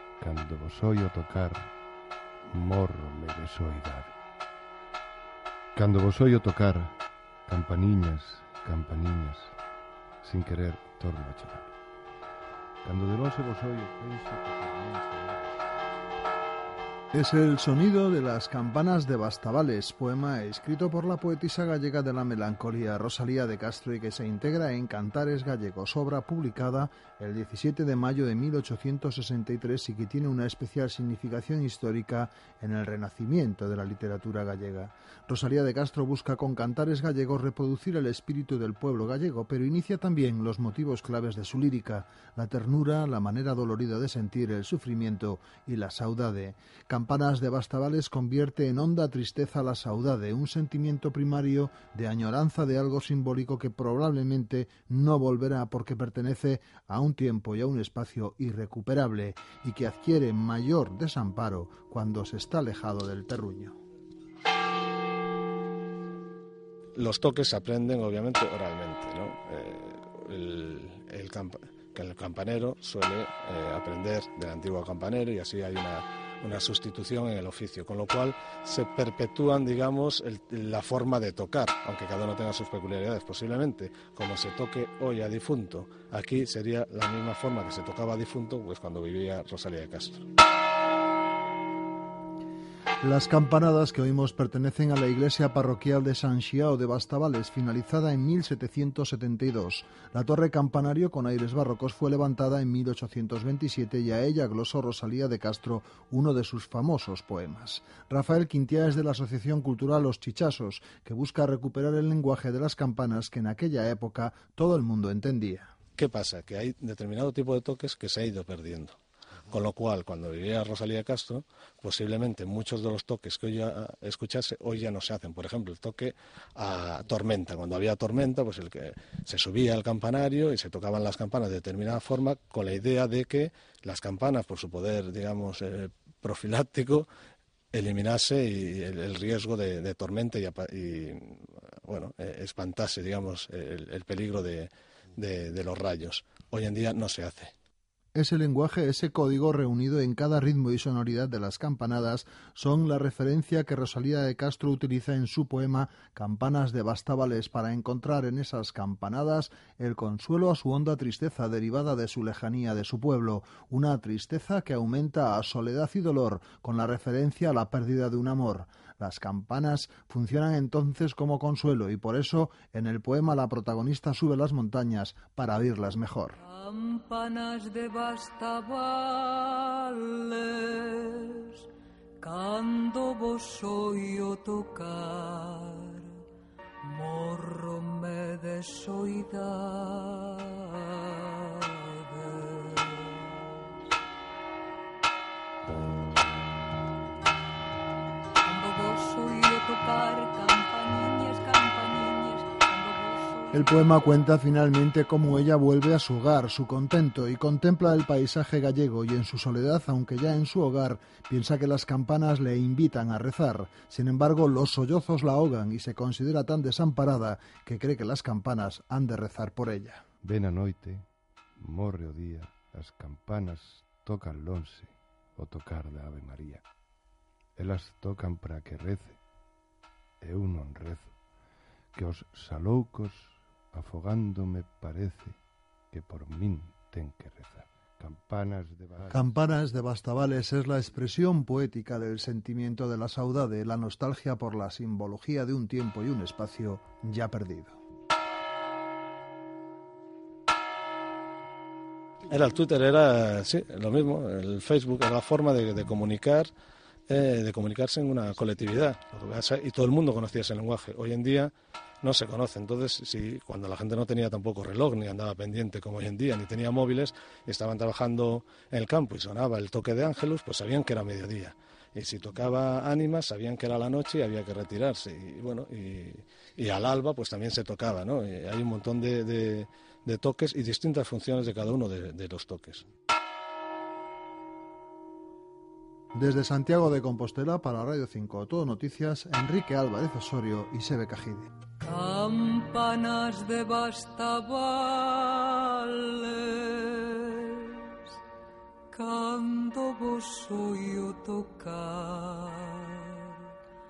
cando vos oio tocar, morrome de soidade. Cando vos oio tocar, campaniñas, campaniñas, sin querer torno a chorar. Cando de longe vos oio, penso que... Es el sonido de las campanas de Bastavales, poema escrito por la poetisa gallega de la melancolía Rosalía de Castro y que se integra en Cantares Gallegos, obra publicada el 17 de mayo de 1863 y que tiene una especial significación histórica en el renacimiento de la literatura gallega. Rosalía de Castro busca con Cantares Gallegos reproducir el espíritu del pueblo gallego, pero inicia también los motivos claves de su lírica, la ternura, la manera dolorida de sentir el sufrimiento y la saudade. Campanas de Bastavales convierte en honda tristeza la saudade, un sentimiento primario de añoranza de algo simbólico que probablemente no volverá porque pertenece a un tiempo y a un espacio irrecuperable y que adquiere mayor desamparo cuando se está alejado del terruño. Los toques se aprenden obviamente oralmente, ¿no? Eh, el, campanero suele eh, aprender del antiguo campanero y así hay una una sustitución en el oficio, con lo cual se perpetúan, digamos, el, la forma de tocar, aunque cada uno tenga sus peculiaridades. Posiblemente, como se toque hoy a difunto, aquí sería la misma forma que se tocaba a difunto, pues cuando vivía Rosalía de Castro. Las campanadas que oímos pertenecen a la iglesia parroquial de San Xiao de Bastavales, finalizada en 1772. La torre campanario con aires barrocos fue levantada en 1827 y a ella glosó Rosalía de Castro uno de sus famosos poemas. Rafael Quintia es de la Asociación Cultural Los Chichasos, que busca recuperar el lenguaje de las campanas que en aquella época todo el mundo entendía. ¿Qué pasa? Que hay determinado tipo de toques que se ha ido perdiendo. Con lo cual, cuando vivía Rosalía Castro, posiblemente muchos de los toques que hoy ya escuchase, hoy ya no se hacen. Por ejemplo, el toque a tormenta. Cuando había tormenta, pues el que se subía al campanario y se tocaban las campanas de determinada forma con la idea de que las campanas, por su poder, digamos, eh, profiláctico, eliminase y el, riesgo de, tormenta y, y bueno, eh, espantase, digamos, el, el peligro de los rayos. Hoy en día no se hace. Ese lenguaje, ese código reunido en cada ritmo y sonoridad de las campanadas son la referencia que Rosalía de Castro utiliza en su poema Campanas de Bastavales para encontrar en esas campanadas el consuelo a su honda tristeza derivada de su lejanía de su pueblo, una tristeza que aumenta a soledad y dolor con la referencia a la pérdida de un amor. Las campanas funcionan entonces como consuelo y por eso en el poema la protagonista sube las montañas para oírlas mejor. Campanas de vos oio tocar, morrome de El poema cuenta finalmente cómo ella vuelve a su hogar, su contento, y contempla el paisaje gallego y en su soledad, aunque ya en su hogar, piensa que las campanas le invitan a rezar. Sin embargo, los sollozos la ahogan y se considera tan desamparada que cree que las campanas han de rezar por ella. Ven a noite, morre o día, as campanas tocan lonse o tocar da Ave María. Elas tocan para que rece, e non rezo, que os saloucos afogándome parece que por min ten que rezar. Campanas de Bastavales. Campanas de Bastavales es la expresión poética del sentimiento de la saudade, la nostalgia por la simbología de un tiempo y un espacio ya perdido. Era el Twitter, era sí, lo mismo, el Facebook era la forma de, de comunicar, eh, de comunicarse en una colectividad. Y todo el mundo conocía ese lenguaje. Hoy en día no se conoce. Entonces, si cuando la gente no tenía tampoco reloj, ni andaba pendiente como hoy en día, ni tenía móviles, y estaban trabajando en el campo y sonaba el toque de ángelus, pues sabían que era mediodía. Y si tocaba ánimas, sabían que era la noche y había que retirarse. Y bueno, y, al alba, pues también se tocaba, ¿no? Hay un montón de, toques y distintas funciones de cada uno de los toques. Desde Santiago de Compostela para Radio 5, Todo Noticias, Enrique Álvarez Osorio y Sebe Cajide. Campanas de Bastavales cando vos oio tocar